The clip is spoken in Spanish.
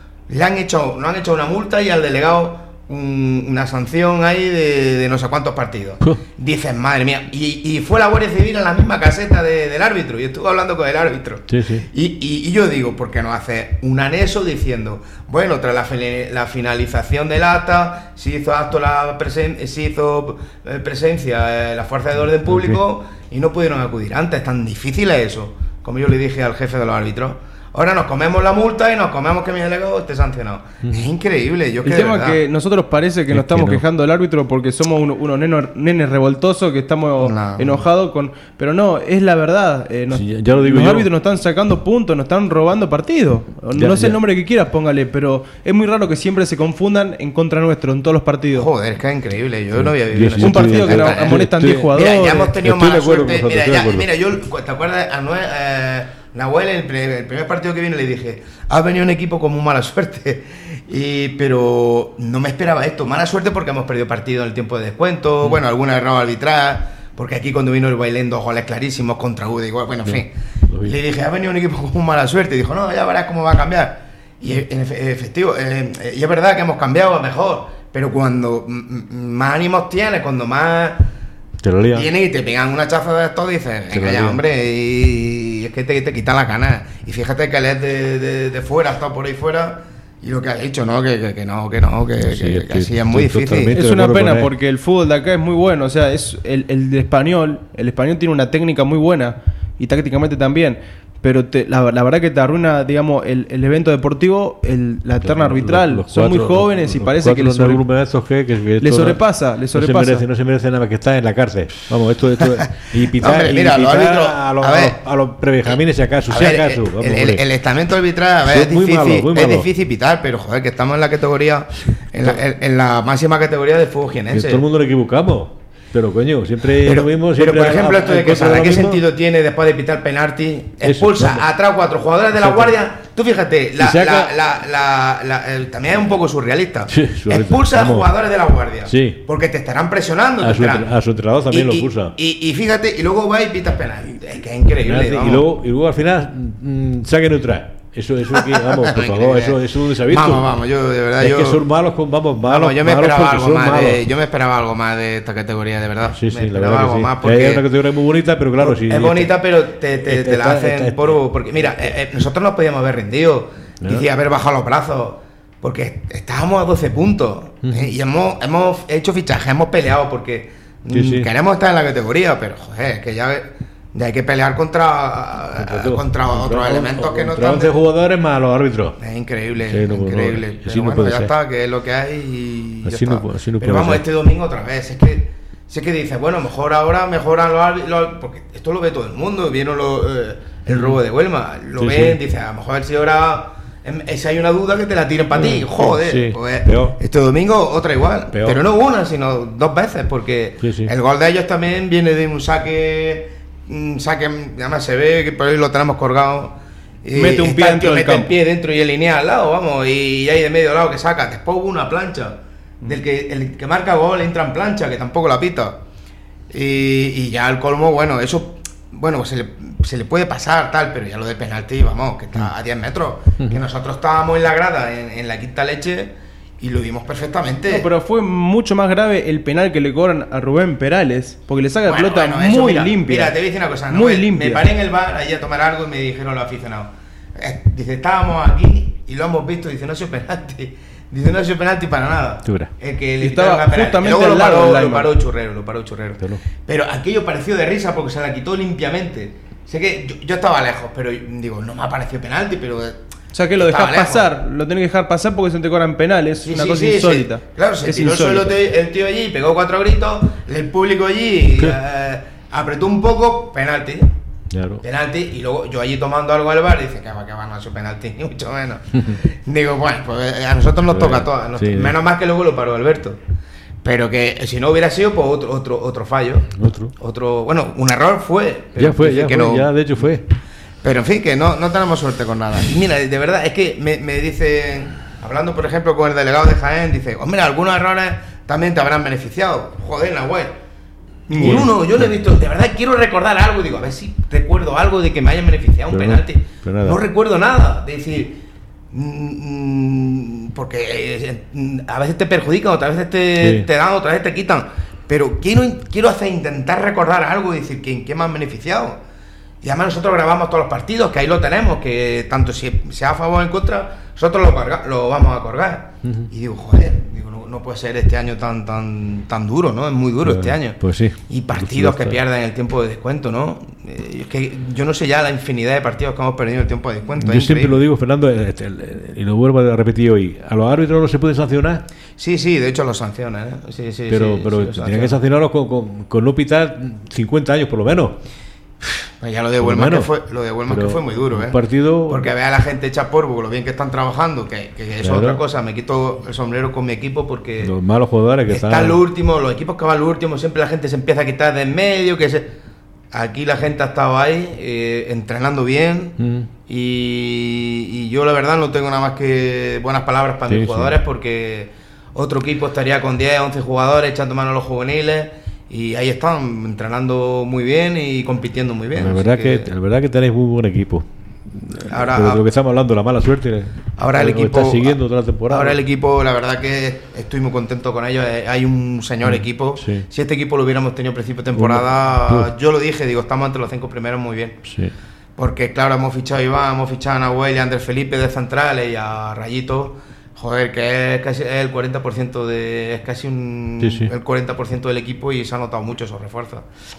le han hecho, no han hecho una multa y al delegado un- una sanción ahí de, de no sé cuántos partidos. Dices, madre mía, y, y fue la Guardia Civil en la misma caseta de- del árbitro, y estuve hablando con el árbitro. Sí, sí. Y, y- y yo digo, ¿por qué no hace un anexo diciendo, bueno, tras la, la finalización del acta, se hizo acto la presen se hizo eh, presencia eh, la fuerza de orden público y no pudieron acudir antes? Tan difícil es eso, como yo le dije al jefe de los árbitros. Ahora nos comemos la multa y nos comemos que mi delegado esté sancionado. Es increíble, yo El que tema es que nosotros parece que Es nos que estamos no. quejando del árbitro porque somos uno- unos nenes revoltosos que estamos No. enojados con... Pero no, es la verdad. eh, nos- Sí, ya- lo digo los yo. árbitros nos están sacando puntos, nos están robando partidos. No sé ya. el nombre que quieras, póngale, pero es muy raro que siempre se confundan en contra nuestro en todos los partidos. Joder, es que es increíble, yo no había Yo vivido sí, eso. Un partido que estoy- 10 jugadores. Mira, ya hemos tenido mala suerte. Mira, ya- yo, ¿te acuerdas? A Noé, eh, Nahuel, el, el primer partido que vino, le dije, has venido un equipo con muy mala suerte. Y, pero no me esperaba esto. Mala suerte porque hemos perdido partido en el tiempo de descuento. Bueno, alguna error arbitral. Porque aquí cuando vino el Bailén, dos goles clarísimos contra UD, igual. Bueno, en fin. Le dije, ha venido un equipo con muy mala suerte. Y dijo, no, ya verás cómo va a cambiar. Y en efe- efectivo, eh, eh, y es verdad que hemos cambiado a mejor. Pero cuando más ánimos tienes, cuando más Te lo lía. Vienen y te pegan una chaza de esto, dices, venga ya, hombre, y es que te, te quitan la gana. Y fíjate que él es de, de, de fuera, estado por ahí fuera, y lo que ha dicho, ¿no? Que, que, que no, que no, que, Sí, que- que así es muy difícil. Es una pena porque el fútbol de acá es muy bueno. O sea, es el, el de español. El español tiene una técnica muy buena y tácticamente también. Pero te- la, la verdad que te arruina, digamos, el, el evento deportivo, el, la terna arbitral. los Son muy jóvenes y parece que les, de sobre- grupo de estos que- que- que le esto sobrepasa, le No sobrepasa. se merece, no se merece nada más que estar en la cárcel. Vamos, esto, esto y pitar, Hombre, mira, a los, a a ver. los, a los prebenjamines si acaso, si ver, acaso. el, Vamos, el- el- hombre. el estamento arbitral, a ver, es difícil, es difícil pitar, pero joder, que estamos en la categoría, en la, en- en la máxima categoría de fútbol Que jienense. todo el mundo lo equivocamos. Pero coño, siempre Pero, lo mismo. pero, por ejemplo, a- esto de que en contra Sara, lo ¿qué sentido tiene después de pitar penalti? Eso, Expulsa vamos. a tres o cuatro jugadores de la guardia. Tú fíjate, la, saca- la- la- la- la- el- también es un poco surrealista. Sí, surrealista. Expulsa Vamos. a jugadores de la guardia. Sí. Porque te estarán presionando. A te su estarán- entre- a su entrenador también Y- lo y- expulsa. Y, y fíjate, y luego va y pitas penal. Es que es increíble. y, luego, y luego al final, mm, saque neutral. Eso, eso aquí, vamos, por favor, eso, eso ha visto. Vamos, vamos, yo de verdad. es yo, que son malos, con, vamos, malos. Vamos, yo me malos esperaba algo más. De, yo me esperaba algo más de esta categoría, de verdad. Sí, sí, me la verdad algo que sí. más Que porque Hay una categoría muy bonita, pero claro, sí. es bonita, pero te, te- te la hacen por. Porque, mira, eh, eh, nosotros nos podíamos haber rendido. ¿No? Decía haber bajado los brazos. Porque estábamos a 12 puntos. ¿eh? Y hemos, hemos hecho fichaje, hemos peleado porque Sí, sí. queremos estar en la categoría. Pero, joder, que ya, ya hay que pelear contra, contra, otros elementos que no están. 11 jugadores más los árbitros. Es increíble, Sí, no, no, increíble. así Pero no bueno, puede ya ser. está, que es lo que hay y ya Así no está. puede- así no Pero puede vamos, ser. este domingo otra vez. Es que, sé que dices, bueno, mejor ahora mejoran los árbitros, porque esto lo ve todo el mundo. Vieron lo, eh, el robo de Huelma, lo Sí, ven, sí. dice, a lo mejor si ahora. em, Si hay una duda que te la tiren para ti, Mm, joder. sí, pues, peor. este domingo otra igual. Peor. Pero no una, sino dos veces, porque Sí, sí. el gol de ellos también viene de un saque. Un saque, además se ve que por ahí lo tenemos colgado. Y Mete un pie dentro tío, del mete el pie dentro y el línea al lado, vamos, y hay de medio lado que saca. Después hubo una plancha. Del que el que marca gol entra en plancha, que tampoco la pita. Y, y ya el colmo, bueno, eso, bueno, se le, se le puede pasar tal, pero ya lo de penalti, vamos, que está a 10 metros. Que nosotros estábamos en la grada, en, en la quinta leche, y lo vimos perfectamente. No, pero fue mucho más grave el penal que le cobran a Rubén Perales, porque le saca la Bueno, pelota bueno, eso, muy mira, limpia. Mira, te voy a decir una cosa. ¿no? Muy me, limpia. Me paré en el bar allí a tomar algo y me dijeron los aficionados. eh, dice, estábamos aquí y lo hemos visto. Dice, no ha sido penalti. Dice, no ha sido penalti para nada. Verás. El que le Y estaba justamente Luego al lo lado paró, lo paró Churrero, lo paró Churrero. Pero- Pero aquello pareció de risa porque se la quitó limpiamente. Sé que yo, yo estaba lejos, pero digo, no me ha parecido penalti, pero... eh, sea que lo lejos. pasar, lo tenés que dejar pasar porque se te cobran penales, Sí, una sí, cosa sí, insólita. sí. Claro, se es tiró insólito. el tío allí, pegó cuatro gritos, el público allí eh, apretó un poco, penalti. Claro. Penalti, y luego yo allí tomando algo al bar, dice que va, que va, no es un penalti, ni mucho menos. Digo, bueno, pues eh, a nosotros nos toca todo, a nos- sí. menos más que luego lo paró Alberto. Pero que si no hubiera sido, pues otro, otro, otro fallo. Otro. Otro, bueno, un error fue. pero Ya fue, ya que fue, no- ya de hecho fue. Pero en fin, que no, no tenemos suerte con nada. Mira, de verdad, es que me, me dicen, hablando por ejemplo con el delegado de Jaén, dice, hombre, algunos errores también te habrán beneficiado. Joder, Nahuel. Ninguno, yo no he visto, de verdad quiero recordar algo, digo, a ver si recuerdo algo de que me hayan beneficiado un Pero penalti. pero. No recuerdo nada, de decir, mm, mm, porque eh, mm, a veces te perjudican, otras veces te, Sí. te dan, otras veces te quitan. Pero quiero, quiero hacer, intentar recordar algo y decir, ¿quién, ¿quién me han beneficiado? Y además nosotros grabamos todos los partidos, que ahí lo tenemos, que tanto si sea a favor o en contra, nosotros lo, carga- lo vamos a colgar. Y digo, joder, digo, no, no puede ser este año tan tan tan duro, ¿no? Es muy duro este año. pues sí. Y partidos que pierden el tiempo de descuento, ¿no? Eh, es que yo no sé ya la infinidad de partidos que hemos perdido el tiempo de descuento. Yo es siempre lo digo, Fernando, eh, este, y lo vuelvo a repetir hoy. A los árbitros no se puede sancionar, Sí, sí, de hecho los sancionan, ¿eh? Sí, sí, pero, sí, pero tenían que sancionarlos con, con, con no pitar 50 años por lo menos. Pues ya lo de Huelma que fue, lo de Huelma que fue muy duro, ¿eh? partido- Porque ve a la gente hecha polvo lo bien que están trabajando, que, que eso es otra cosa. Me quito el sombrero con mi equipo porque Los malos jugadores que están están. los últimos, los equipos que van los últimos, siempre la gente se empieza a quitar de en medio, que se... Aquí la gente ha estado ahí eh, entrenando bien Mm. y, y yo la verdad no tengo nada más que buenas palabras para Sí, mis sí. jugadores porque otro equipo estaría con 10, 11 jugadores echando mano a los juveniles y ahí están entrenando muy bien y compitiendo muy bien. La verdad que, la verdad que tenéis muy buen equipo. Ahora- de lo que estamos hablando, la mala suerte. Ahora el que equipo está siguiendo toda la temporada. Ahora el equipo, la verdad que estoy muy contento con ellos. Eh, Hay un señor equipo. Mm, sí. Si este equipo lo hubiéramos tenido a principio de temporada, yo lo dije, digo, estamos entre los cinco primeros muy bien. Sí. Porque claro, hemos fichado a Iván, hemos fichado a Nahuel y a Andrés Felipe de centrales y a Rayito. Joder, que es casi el 40% de. Es casi un, Sí, sí. el 40% del equipo y se ha notado mucho esos refuerzos.